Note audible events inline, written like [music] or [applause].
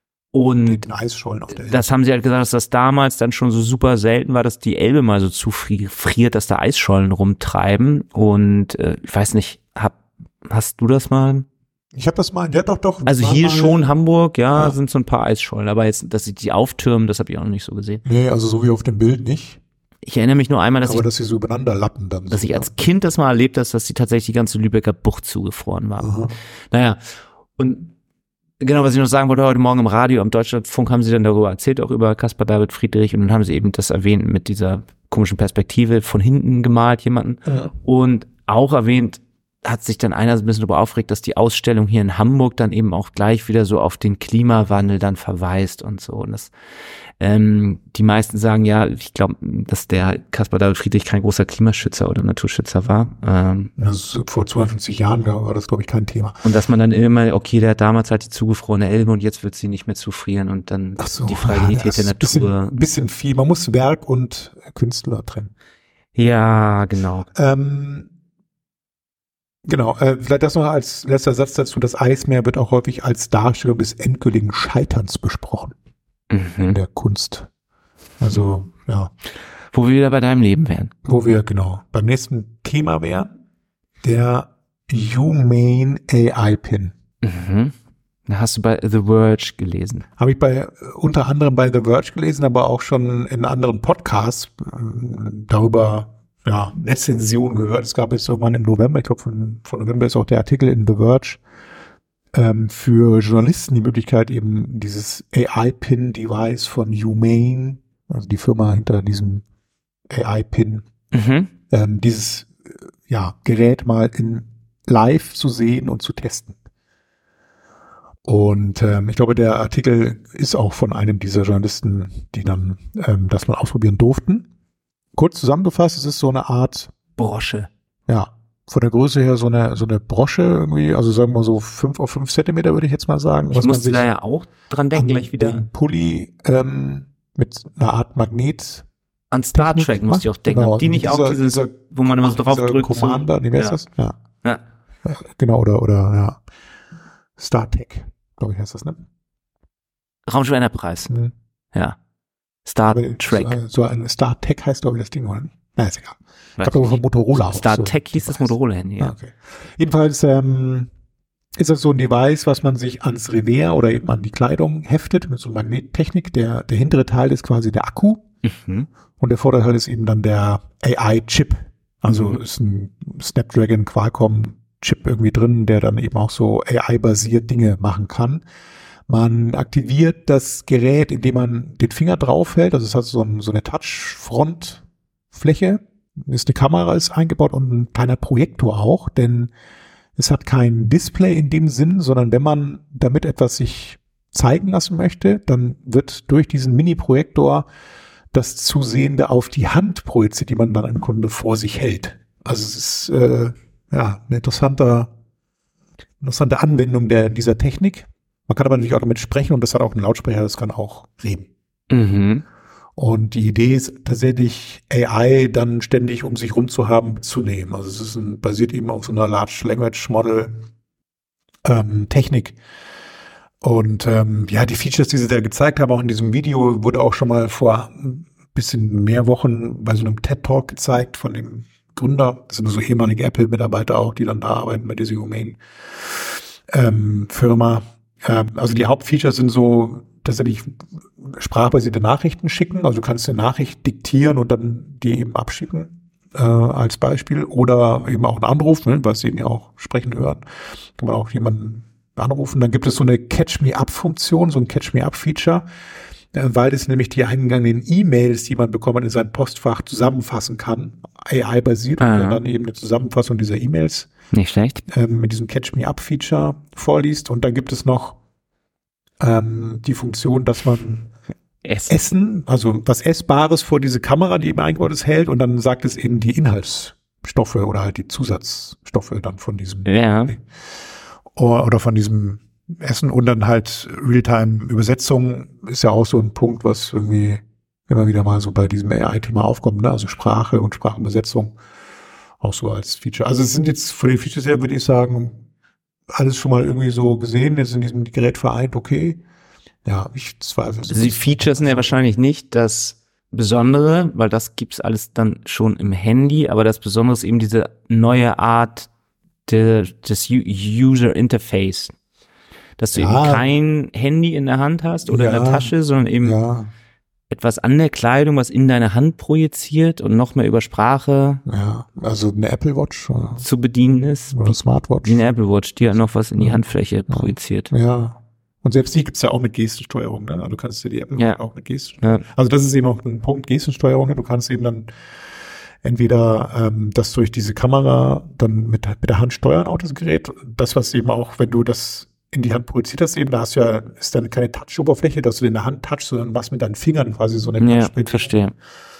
und den Eisschollen auf der Elbe. Hm. das haben sie halt gesagt, dass das damals dann schon so super selten war, dass die Elbe mal so zufriert, dass da Eisschollen rumtreiben. Und äh, ich weiß nicht, hab, hast du das mal? Ich habe das mal, ja doch, doch. Also war hier mal- schon Hamburg, ja, Ja. sind so ein paar Eisschollen, aber jetzt, dass sie die auftürmen, das habe ich auch noch nicht so gesehen. Nee, also so wie auf dem Bild nicht. Ich erinnere mich nur einmal, dass, aber ich, dass sie so übereinander lappen dann. dass so, ich als Kind das mal erlebt habe, dass die tatsächlich die ganze Lübecker Bucht zugefroren war. ja. Aha. Naja, und genau, was ich noch sagen wollte, heute Morgen im Radio, am Deutschlandfunk haben sie dann darüber erzählt, auch über Caspar David Friedrich, und dann haben sie eben das erwähnt mit dieser komischen Perspektive von hinten gemalt jemanden. Mhm. Und auch erwähnt, hat sich dann einer so ein bisschen darüber aufgeregt, dass die Ausstellung hier in Hamburg dann eben auch gleich wieder so auf den Klimawandel dann verweist und so. Und das, ähm, die meisten sagen ja, ich glaube, dass der Caspar David Friedrich kein großer Klimaschützer oder Naturschützer war. Ähm, Also vor 52 Jahren da war das, glaube ich, kein Thema. und dass man dann immer, okay, der hat damals halt die zugefrorene Elbe und jetzt wird sie nicht mehr zufrieren und dann Ach so, die ja, [laughs] Fragilität das der ist ein Natur. Bisschen, bisschen viel. Man muss Werk und Künstler trennen. Ja, genau. Ähm, genau, äh, vielleicht das noch als letzter Satz dazu. Das Eismeer wird auch häufig als Darstellung des endgültigen Scheiterns besprochen in Mhm. der Kunst. Also, ja. Wo wir wieder bei deinem Leben wären. wo wir genau beim nächsten Thema wären, der Humane AI Pin. Mhm. Da hast du bei The Verge gelesen. Habe ich bei unter anderem bei The Verge gelesen, aber auch schon in anderen Podcasts äh, darüber ja, Rezension gehört. Es gab jetzt irgendwann im November, ich glaube von, von November ist auch der Artikel in The Verge, ähm, für Journalisten die Möglichkeit, eben dieses AI-Pin-Device von Humane, also die Firma hinter diesem AI-Pin, Mhm. ähm, dieses äh, ja, Gerät mal in live zu sehen und zu testen. Und ähm, ich glaube, der Artikel ist auch von einem dieser Journalisten, die dann ähm, das mal ausprobieren durften. Kurz zusammengefasst, es ist so eine Art, Brosche. ja, von der Größe her so eine, so eine Brosche irgendwie, also sagen wir mal so fünf auf fünf Zentimeter würde ich jetzt mal sagen. Ich musste da ja auch dran denken, an gleich wieder. den Pulli ähm, mit einer Art Magnet An Star Technik Trek musste ich auch denken. Genau, Ob die nicht auch dieser- dieses, dieser- wo man immer so drauf dieser drückt. so- Commander, nee, wer ist ja. das? Ja. Ja. Genau, oder, oder ja. StarTech, glaube ich, heißt das, ne? Raumschiff Enterprise. Mhm. Ja. Star Aber Trek. So, ein- so ein StarTech heißt, glaube ich, das Ding, oder? Na, ist egal. Ich Weiß glaube, ich von Motorola auch. Star so Tech hieß das Device. Motorola-Handy. Ah, Ja. okay. Jedenfalls ähm, ist das so ein Device, was man sich ans Revers oder eben an die Kleidung heftet mit so einer Magnettechnik. Der, der hintere Teil ist quasi der Akku Mhm. und der vordere Teil ist eben dann der AI-Chip. Also Mhm. ist ein Snapdragon Qualcomm Chip irgendwie drin, der dann eben auch so AI-basiert Dinge machen kann. Man aktiviert das Gerät, indem man den Finger draufhält. Also es hat so, ein, so eine Touch-Front-Fläche. Ist eine Kamera ist eingebaut und ein kleiner Projektor auch, denn es hat kein Display in dem Sinn, sondern wenn man damit etwas sich zeigen lassen möchte, dann wird durch diesen Mini-Projektor das Zusehende auf die Hand projiziert, die man dann einem Kunde vor sich hält. Also es ist äh, ja eine interessante, interessante Anwendung der, dieser Technik. Man kann aber natürlich auch damit sprechen und das hat auch einen Lautsprecher, das kann auch reden. Mhm. Und die Idee ist tatsächlich, AI dann ständig um sich rum zu haben, zu nehmen. Also es ist ein, basiert eben auf so einer Large Language Model ähm, Technik. Und ähm, ja, die Features, die sie da gezeigt haben, auch in diesem Video, wurde auch schon mal vor ein bisschen mehr Wochen bei so einem TED-Talk gezeigt von dem Gründer. Das sind so ehemalige Apple-Mitarbeiter auch, die dann da arbeiten bei dieser Humane-Firma. ähm, also die Hauptfeatures sind so tatsächlich sprachbasierte Nachrichten schicken. Also du kannst eine Nachricht diktieren und dann die eben abschicken äh, als Beispiel. Oder eben auch einen Anruf, ne, was sie eben ja auch sprechen hören. Kann man auch jemanden anrufen. Dann gibt es so eine Catch-me-up-Funktion, so ein Catch-me-up-Feature, äh, weil es nämlich die eingegangenen E-Mails, die man bekommen hat, in sein Postfach zusammenfassen kann. AI-basiert und Ah. dann dann eben eine Zusammenfassung dieser E-Mails Nicht schlecht. ähm, mit diesem Catch-Me-Up-Feature vorliest. Und dann gibt es noch ähm, die Funktion, dass man Es. Essen, also was Essbares vor diese Kamera, die eben eingebaut ist, hält und dann sagt es eben die Inhaltsstoffe oder halt die Zusatzstoffe dann von diesem Ja. Or- oder von diesem Essen und dann halt Realtime-Übersetzung ist ja auch so ein Punkt, was irgendwie immer wieder mal so bei diesem AI-Thema aufkommt, ne? also Sprache und Sprachübersetzung auch so als Feature. Also es sind jetzt von den Features her, würde ich sagen, alles schon mal irgendwie so gesehen, jetzt in diesem Gerät vereint, okay. Ja, ich zweifle. Also die Features sind ja wahrscheinlich nicht das Besondere, weil das gibt's alles dann schon im Handy, aber das Besondere ist eben diese neue Art de, des U- User Interface. Dass du Ja. eben kein Handy in der Hand hast oder in Ja. der Tasche, sondern eben Ja, etwas an der Kleidung, was in deine Hand projiziert und noch mehr über Sprache ja. Also eine Apple Watch oder, zu bedienen ist. oder eine Smartwatch. Wie eine Apple Watch, die ja noch was in die Handfläche projiziert. Ja. Und selbst die gibt's ja auch mit Gestensteuerung. Ne? Also du kannst dir die Apple Ja. auch mit Gesten. Ja. Also das ist eben auch ein Punkt Gestensteuerung. ne? Du kannst eben dann entweder ähm, das durch diese Kamera dann mit, mit der Hand steuern, auch das Gerät. Das, was eben auch, wenn du das in die Hand projiziert hast, eben, da hast du ja, ist dann keine Touch-Oberfläche, dass du in der Hand touchst, sondern was mit deinen Fingern quasi so eine Ja, Touchbildfläche. verstehe.